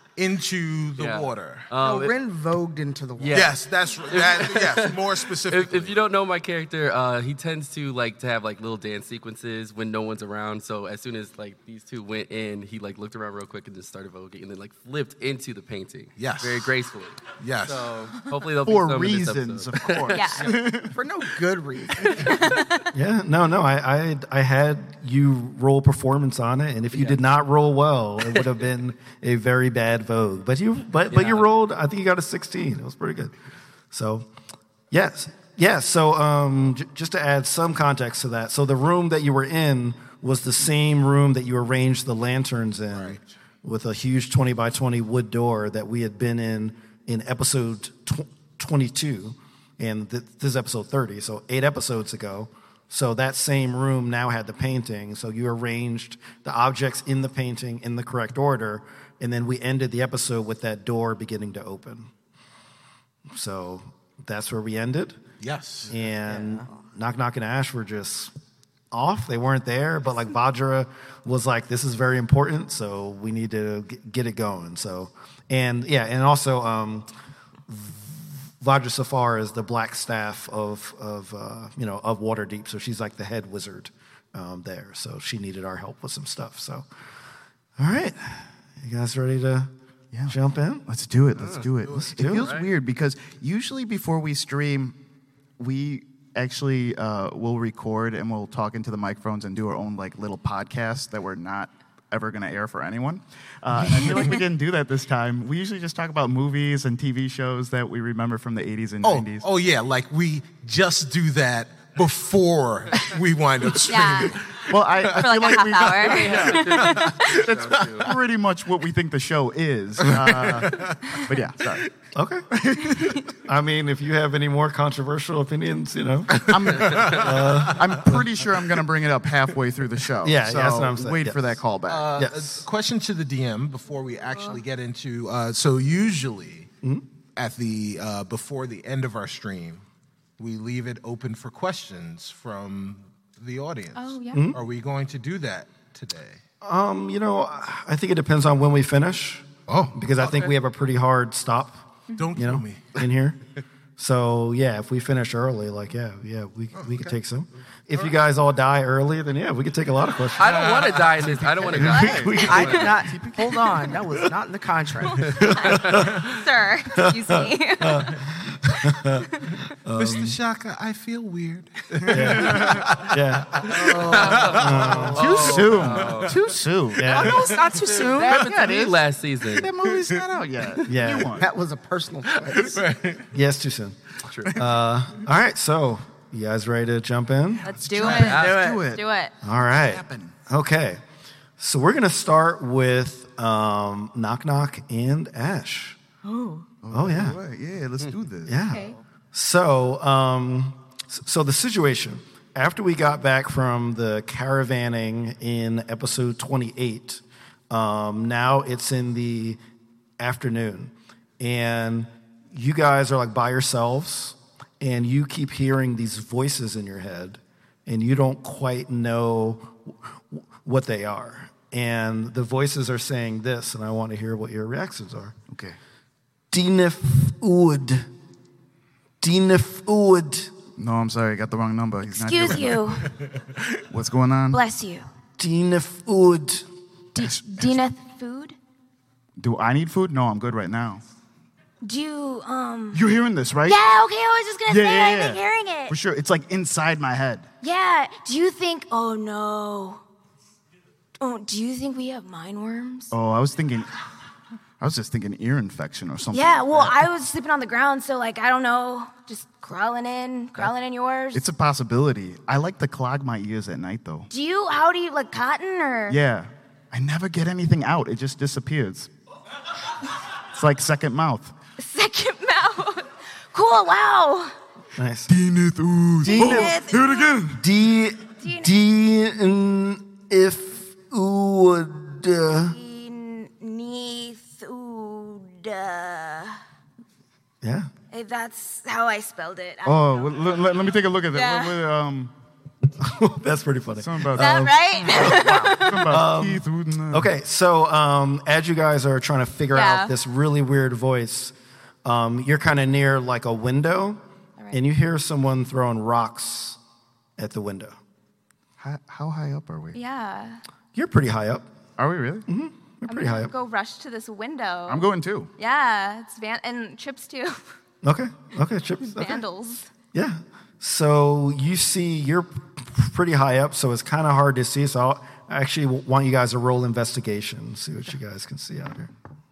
into the Yeah. Uh, water. No, Rin vogued into the water. Yeah. yes, that's that. yes, more If, specifically. if you don't know my character, uh, he tends to like to have like little dance sequences when no one's around. So as soon as like these two went in, he like looked around real quick and just started voguing, and then like flipped into the painting. Yes. very gracefully. yes. So hopefully there'll be For some In this reasons, of episode. course. Yeah. For no good reason. yeah, no, no. I, I I had you roll performance on it, and if you did not roll well, it would have been a very bad vogue. But you but but you Yeah. rolled. I think you got a sixteen. It was pretty good. So yes, yes. So um, j- just to add some context to that, so the room that you were in was the same room that you arranged the lanterns in. With a huge 20 by 20 wood door that we had been in in episode tw- 22 and th- this is episode 30 so eight episodes ago so that same room now had the painting so you arranged the objects in the painting in the correct order and then we ended the episode with that door beginning to open so that's where we ended yes. and knock knock and ash were just off they weren't there but like vajra was like this is very important so we need to g- get it going so and yeah and also um Vajra Safar is the black staff of of uh, you know of Waterdeep, so she's like the head wizard um, there. So she needed our help with some stuff. So, all right, you guys ready to Yeah. jump in? Let's do it. Let's do it. Let's do it it. feels Right. weird because usually before we stream, we actually uh, will record and we'll talk into the microphones and do our own like little podcast that we're not ever going to air for anyone. Uh, and I feel like we didn't do that this time. We usually just talk about movies and TV shows that we remember from the 80s and Oh, 90s. oh yeah, like we just do that before we wind up streaming. yeah. Well, I, I For like feel like a we half hour. that's pretty much what we think the show is. Uh, but yeah, sorry. Okay. I mean, if you have any more controversial opinions, you know, I'm, I'm pretty sure I'm going to bring it up halfway through the show. Yeah, yeah, so that's what I'm saying, Wait yes. for Uh, that callback. yes, question to the DM before we actually Uh-huh. get into. Uh, so usually Hmm? at the uh, before the end of our stream, we leave it open for questions from the audience. Oh, yeah. Hmm? Mm-hmm. Are we going to do that today? um, you know, I think it depends on when we finish. Oh, because I think we have a pretty hard stop. Don't you kill know, me. in here. So yeah, if we finish early, like yeah, yeah, we we could take some. If you guys all die early, then yeah, we could take a lot of questions. I don't want to die in this. I don't want to die. I did not. Hold on, that was not in the contract. Sir, excuse me. um, Mr. Shaka, I feel weird. yeah, Too soon. Too soon. yeah. No, it's not too soon. happened to me last season. That movie's not out yet. Yeah. New one. That was a personal choice. Yes, too soon. Uh, all right, so you guys ready to jump in? Let's do Let's it. Let's do it. Do it. All right. Okay. So we're gonna start with um, knock knock and Ash. Oh. Oh yeah. Right, Yeah, let's do this. Yeah. Okay. So, um, s- so the situation after we got back from the caravanning in episode 28, um, now it's in the afternoon, and you guys are like by yourselves, and you keep hearing these voices in your head, and you don't quite know w- what they are. And the voices are saying this, and I want to hear what your reactions are. Okay. Dinifud. Dinifud. No, I'm sorry. I got the wrong number. He's not here Excuse right you. now. What's going on? Bless you. Dinifud. D- Ash- Dina food? Do I need food? No, I'm good right now. Do you, um. You're hearing this, right? Yeah, okay, I was just gonna say, I've been hearing For it. sure. It's like inside my head. Yeah, do you think, oh no. Oh, do you think we have mind worms? Oh, I was thinking, I was just thinking ear infection or something. Yeah, well, I was sleeping on the ground, so like, I don't know, just crawling in, crawling in yours. It's a possibility. I like to clog my ears at night, though. do you, how do you, like cotton or? Yeah. I never get anything out, it just disappears. It's like second mouth. Second mouth. Cool, wow. Nice. Denith ooze. Dinif- Do it again. D. Dinif- Dinifud. Neithuda. Yeah. Eh, That's how I spelled it. I don't Oh, know. well, let, let- let me take a look at that. Yeah. What- what, um, That's pretty funny. something about, um, Is that right? something about teeth. uh, ooh, nah. Okay, so um, as you guys are trying to figure Yeah. out this really weird voice, um, you're kind of near like a window, right. and you hear someone throwing rocks at the window. How, how high up are we? yeah. You're pretty high up. Are we really? You're pretty high up. Go rush to this window. I'm going too. yeah, it's van and chips too. Okay. Okay. Chip. Okay. Vandals. Yeah. So you see, you're p- pretty high up, so it's kind of hard to see. So I'll, I actually w- want you guys to roll investigation, see what you guys can see out here.